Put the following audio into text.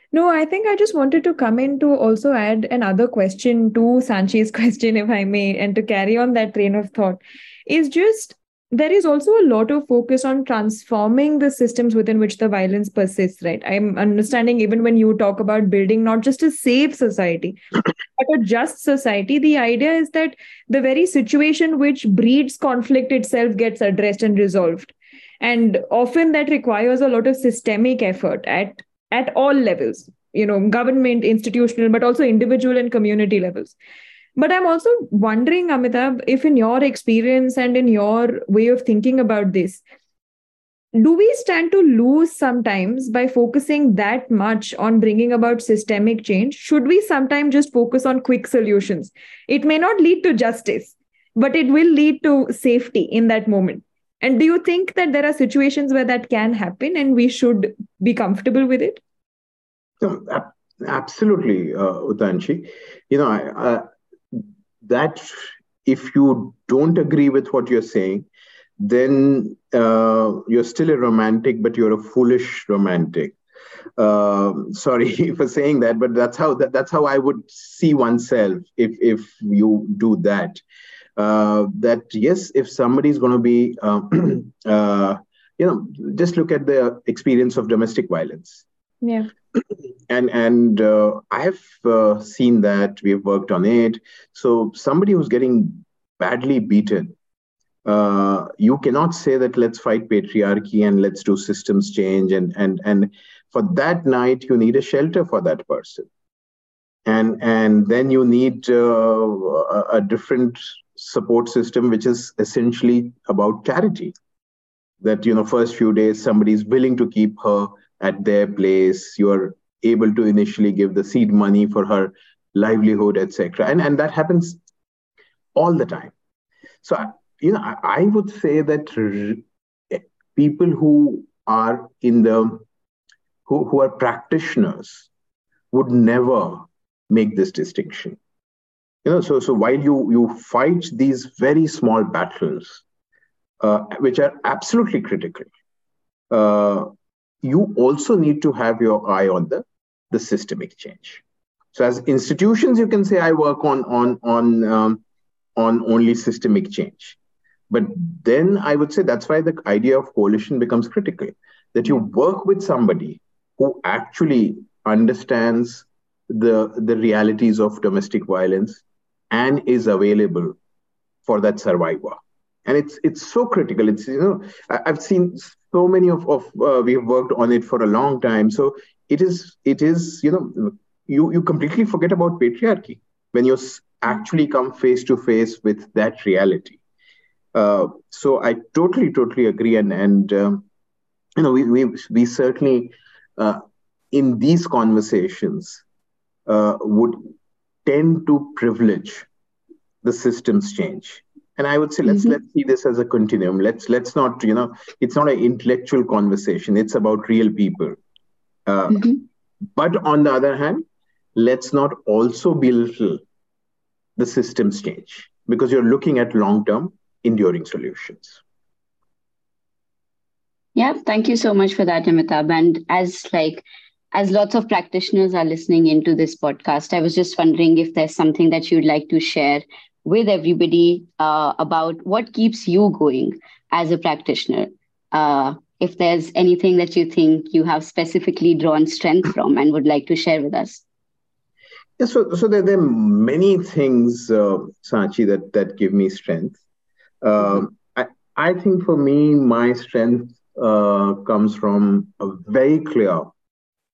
no i think i just wanted to come in to also add another question to sanchi's question if i may and to carry on that train of thought. Is just there is also a lot of focus on transforming the systems within which the violence persists right? I'm understanding even when you talk about building not just a safe society but a just society the idea is that the very situation which breeds conflict itself gets addressed and resolved. And often that requires a lot of systemic effort at at all levels you know government institutional but also individual and community levels but I'm also wondering, Amitabh, if in your experience and in your way of thinking about this, do we stand to lose sometimes by focusing that much on bringing about systemic change? Should we sometimes just focus on quick solutions? It may not lead to justice, but it will lead to safety in that moment. And do you think that there are situations where that can happen and we should be comfortable with it? No, absolutely, uh, Utanshi. You know, I, that if you don't agree with what you're saying, then uh, you're still a romantic, but you're a foolish romantic. Uh, sorry for saying that, but that's how that, that's how I would see oneself if if you do that. Uh, that yes, if somebody is going to be, uh, uh, you know, just look at the experience of domestic violence. Yeah and and uh, I have uh, seen that we've worked on it. So somebody who's getting badly beaten, uh, you cannot say that let's fight patriarchy and let's do systems change and and and for that night you need a shelter for that person, and and then you need uh, a, a different support system which is essentially about charity. That you know, first few days somebody is willing to keep her at their place. You're able to initially give the seed money for her livelihood etc and and that happens all the time. So you know i, I would say that r- eh, people who are in the who, who are practitioners would never make this distinction you know so so while you you fight these very small battles uh, which are absolutely critical uh, you also need to have your eye on the, the systemic change. So as institutions, you can say I work on on on um, on only systemic change, but then I would say that's why the idea of coalition becomes critical. That you work with somebody who actually understands the the realities of domestic violence and is available for that survivor. And it's it's so critical. It's you know i've seen so many of, of uh, we have worked on it for a long time. So it is it is you know you you completely forget about patriarchy when you actually come face to face with that reality. Uh, so i totally totally agree. And and um, you know we we, we certainly uh, in these conversations uh, would tend to privilege the systems change. And i would say let's mm-hmm. let's see this as a continuum. Let's let's not you know it's not an intellectual conversation. It's about real people. Uh, mm-hmm. but on the other hand let's not also belittle the systems change because you're looking at long term enduring solutions. Yeah thank you so much for that amitabh. And as like as lots of practitioners are listening into this podcast i was just wondering if there's something that you'd like to share with everybody uh, about what keeps you going as a practitioner. Uh, if there's anything that you think you have specifically drawn strength from and would like to share with us. Yeah, so, so there, there are many things, uh, Sanchi, that, that give me strength. Uh, I, I think for me, my strength uh, comes from a very clear